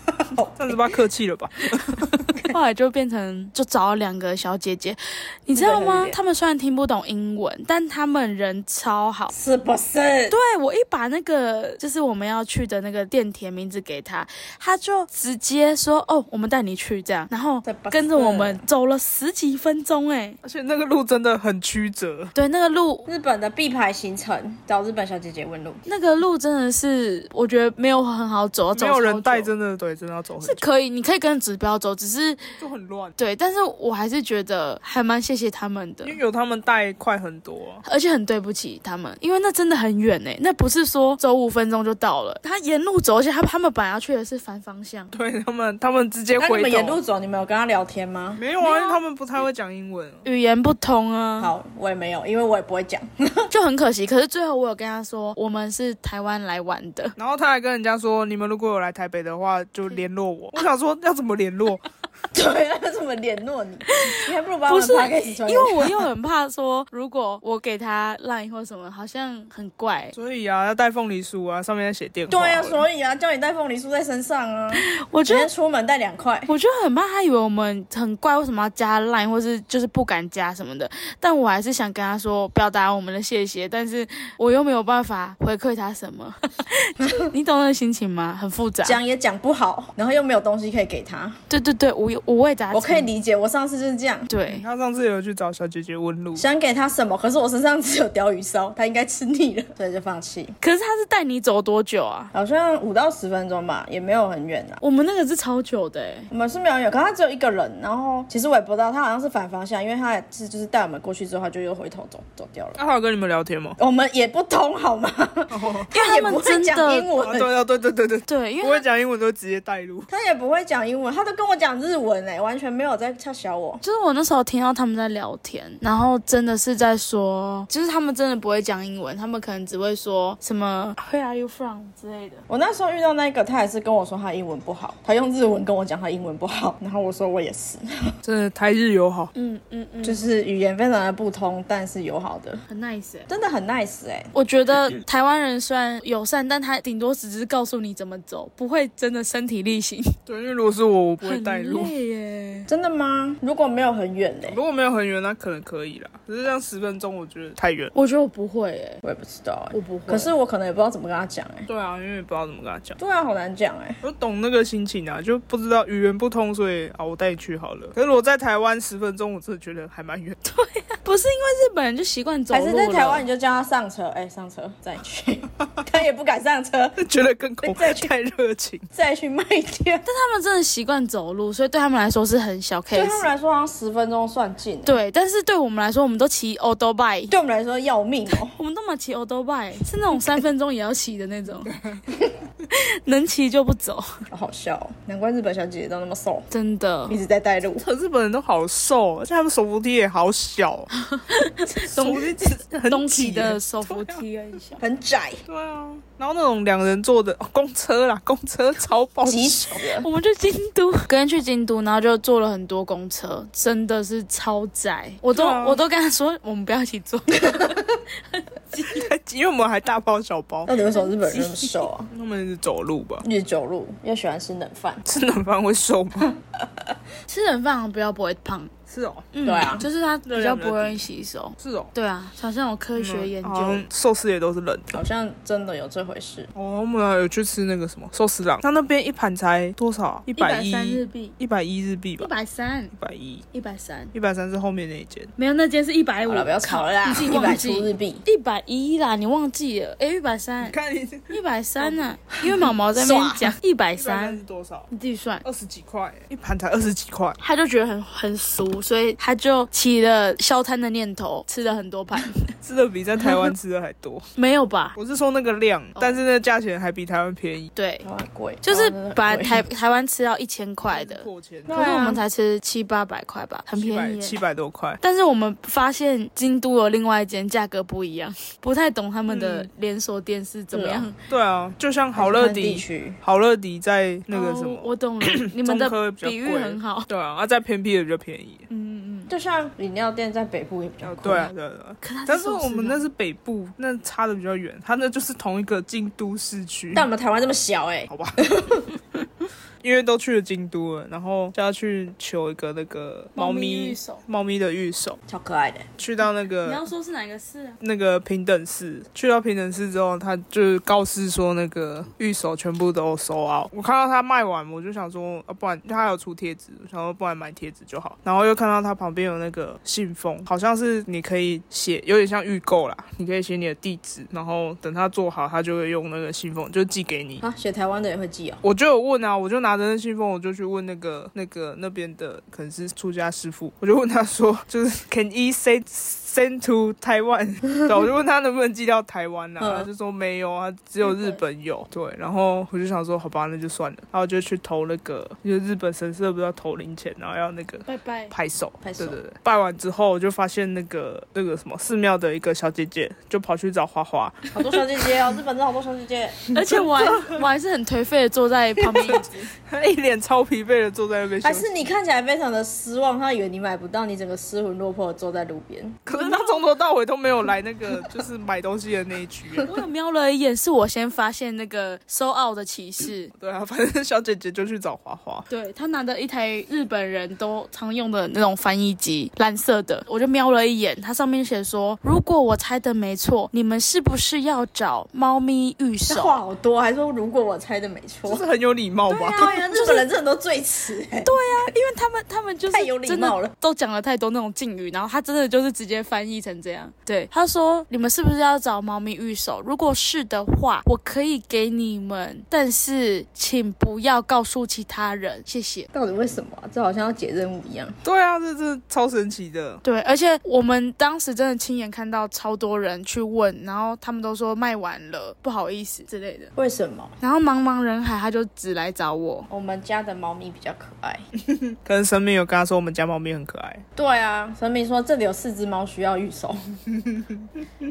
三十八客气了吧？ 后来就变成就找了两个小姐姐，你知道那个很吗远？他们虽然听不懂英文，但他们人超好。是不是？对我一把那个就是我们要去的那个电铁名字给他，他就直接说：“哦，我们带你去。”这样，然后这不是跟着我们走了十几分钟、哎，而且那个路真的很曲折，对，那个路。日本的必排行程，找日本小姐姐问路。那个路真的是，我觉得没有很好走，走没有超人久带，真的对，真的要走很是可以，你可以跟指标走，只是就很乱。对，但是我还是觉得还蛮谢谢他们的因。为有他们带快很多啊、而且很对不起他们，因为那真的很远哎，那不是说走五分钟就到了，他沿路走，而且他他们本来要去的是反方向， 对他们，他们直接那你回们沿路头。走，你们有跟她聊天吗？没有啊，因为他们不太会讲英文啊、语言不通啊，好，我也没有，因为我也不会讲。 就很可惜。可是最后我有跟他说，我们是台湾来玩的，然后他还跟人家说，你们如果有来台北的话，就联络我。我想说，要怎么联络？ 对啊，怎么联络你？你还不如把我不们是啊 podcast 传给因为我又很怕说，如果我给他 line 或什么，好像很怪。所以啊，要带凤梨酥啊，上面在写电话。对啊，所以啊，叫你带凤梨酥在身上啊，我觉今得天出门带两块。我就很怕他以为我们很怪，为什么要加 line 或是就是不敢加什么的。但我还是想跟他说表达我们的谢谢，但是我又没有办法回馈他什么， 就你懂那个心情吗？很复杂。讲也讲不好，然后又没有东西可以给他，啊对对对，我五五味杂陈。我可以嗯理解，我上次就是这样，对，他上次有去找小姐姐问路，想给他什么，可是我身上只有鲷鱼烧，他应该吃腻了， 所以就放弃。可是他是带你走多久啊？好像五到十分钟吧，也没有很远啊。我们那个是超久的、欸，我们是没有远，可他只有一个人，然后其实我也不知道，他好像是反方向，因为他也是就是带我们过去之后，他就又回头走走掉了。那啊他有跟你们聊天吗？我们也不通好吗？ 因为也不会讲英啊，文，对啊，对对对对，对，因为不会讲英文都直接带路。他也不会讲英文，他都跟我讲日文哎、完全没有在嘲笑我。就是我那时候听到他们在聊天，然后真的是在说，就是他们真的不会讲英文，他们可能只会说什么 Where are you from 之类的。我那时候遇到那个，他也是跟我说他英文不好，他用日文跟我讲他英文不好，然后我说我也是，真的台日友好，嗯嗯嗯，就是语言非常的不通，但是友好的，很 nice 欸真的很 nice 哎、我觉得台湾人虽然友善，但他顶多只是告诉你怎么走，不会真的身体力行，对，因为如果是我，我不会很带路。累耶。真的吗？如果没有很远欸嘞、如果没有很远，那可能可以啦。只是这样十分钟，我觉得太远。我觉得我不会欸耶，我也不知道哎、我不会。可是我可能也不知道怎么跟他讲哎、对啊，因为不知道怎么跟他讲。对啊，好难讲哎、我懂那个心情啊，就不知道语言不通，所以啊，我带你去好了。可是我在台湾十分钟，我真的觉得还蛮远。 不是因为日本人就习惯走路还了，是在台湾你就叫他上车，哎、上车载你去， 他也不敢上车，觉得更恐再去太热情。再去卖掉。但他们真的习惯走路，所以对他们来说是很小对他们 case。来说好像十分钟算近、欸，对，但是对我们来说，我们都骑 o d o b i 对我们来说要命哦、我们都没有骑 o d o b i 是那种三分钟也要骑的那种， 能骑就不走，好好笑、哦，难怪日本小姐姐都那么瘦，真的一直在带路。可日本人都好瘦，啊而且他们手扶梯也 好小，手扶梯真很东西挤耶的手扶梯很小。很窄，对啊，然后那种两人坐的、哦公车啦， 公车超爆挤死了。 我们去京都，跟人去京都，然后就坐了很多公车，真的是超窄，我都、对啊我都跟他说我们不要一起坐， 因为我们还大包小包，到底为什么日本人那么瘦 啊？他们是走路吧？日久路又喜欢吃冷饭，吃冷饭会瘦 吗？ 吃冷饭好像比较不会胖，是哦，嗯，对啊就是它比较不会容易吸收。是哦。对啊，好像有科学研究，好像寿司也都是冷的好像真的有这回事。哦。我们还有去吃那个什么寿司郎，他那边一盘才多少啊？一一百嗯百三日一，币，一百一日币吧一，百三，一百一，一百三，一百三是后面那一间。没有那间是一百五好了，，不要吵了啦，自己一百忘出记日币。一百一啦，你忘记了？哎，一百三，看你这一百三呢？因为毛毛在那边 讲一百三三，是多少？你自己算。二十几块，一盘才二十几块。他就觉得很很俗，所以他就起了消摊的念头，吃了很多盘。吃的比在台湾吃的还 多。没有吧？我是说那个量，哦但是那个价钱还比台湾便宜，对，好贵，哦就台是湾真的很把贵台台湾吃到一千块 的，破千，对可是我啊们，才吃七八百块吧，很七百便宜七耶。百多块。但是我们发现京都有另外一间价格不一样， 不太懂他们的连锁店是怎么样。嗯对啊，就像好乐乐地迪，区好乐迪在那个什哦么，我懂 了，你们的中科比较比喻贵很好。对啊，啊在偏僻的比较便宜。嗯嗯嗯，就像饮料店在北部也比较哦贵。对啊，对啊，对啊可它但是是寿司我们吗那是北部，那差的比较远，它那就是同一个京都市区。但我们台湾这么小哎、好吧。 因为都去了京都了，然后就要去求一个那个猫猫咪咪御守猫咪的御守，超可爱的、去到那个你要说是哪个市啊？那个平等室，去到平等室之后，他就是告示说那个玉手全部都收啊。我看到他卖完，我就想说，啊，不然他还有出贴纸，我想说不然买贴纸就好。然后又看到他旁边有那个信封，好像是你可以写，有点像预购啦，你可以写你的地址，然后等他做好，他就会用那个信封就寄给你。啊，写台湾的也会 寄哦、我就有问啊，我就拿着那信封，我就去问那个那个那边的可能是出家师傅，我就问他说，就是 Can he send send to Taiwan？对， 啊我就问他能不能寄到台湾啊，嗯他就说没有啊，只有日本有。对，然后我就想说，好吧，那就算了，然后我就去投那个，就是日本神社不是要投零钱，然后要那个。拜 拜。拍手，拍手对对对，拜完之后，我就发现那个那个什么寺庙的一个小姐姐，就跑去找花花，好多小姐姐哦、日本真的好多小姐姐。而且我还 我还是很颓废的坐在旁边 椅子，她一脸超疲惫的坐在那边休还息。是你看起来非常的失望，他以为你买不到，你整个失魂落魄地坐在路边。可是他从头到尾都没有来那个就是买东西的那一区、啊。我有瞄了一眼，是我先发现那个 so out 的骑士，对啊，反正小姐姐就去找花花。对他拿的一台日本人都常用的那种翻译机，蓝色的，我就瞄了一眼，它上面写说，如果我猜的没错，你们是不是要找猫咪御他话 手？好多，还说如果我猜的没错就。是很有礼貌吧？对啊，日本人真的都最迟哎、对啊，因为他们他们就是太有礼真貌的了都讲了太多那种敬语，然后他真的就是直接翻译成这样。对，他说你们是不是要找猫咪御手？如果是的话，我可以给你们，但是请不要告诉其他人，谢谢。到底为什么啊、这好像要解任务一样。对啊，这这超神奇的。对，而且我们当时真的亲眼看到超多人去问，然后他们都说卖完了，不好意思之类的。为什么然后茫茫人海，他就只来找我。我们家的猫咪比较可爱？可能神明有跟他说，我们家猫咪很可爱。对啊，神明说这里有四只猫需要预售，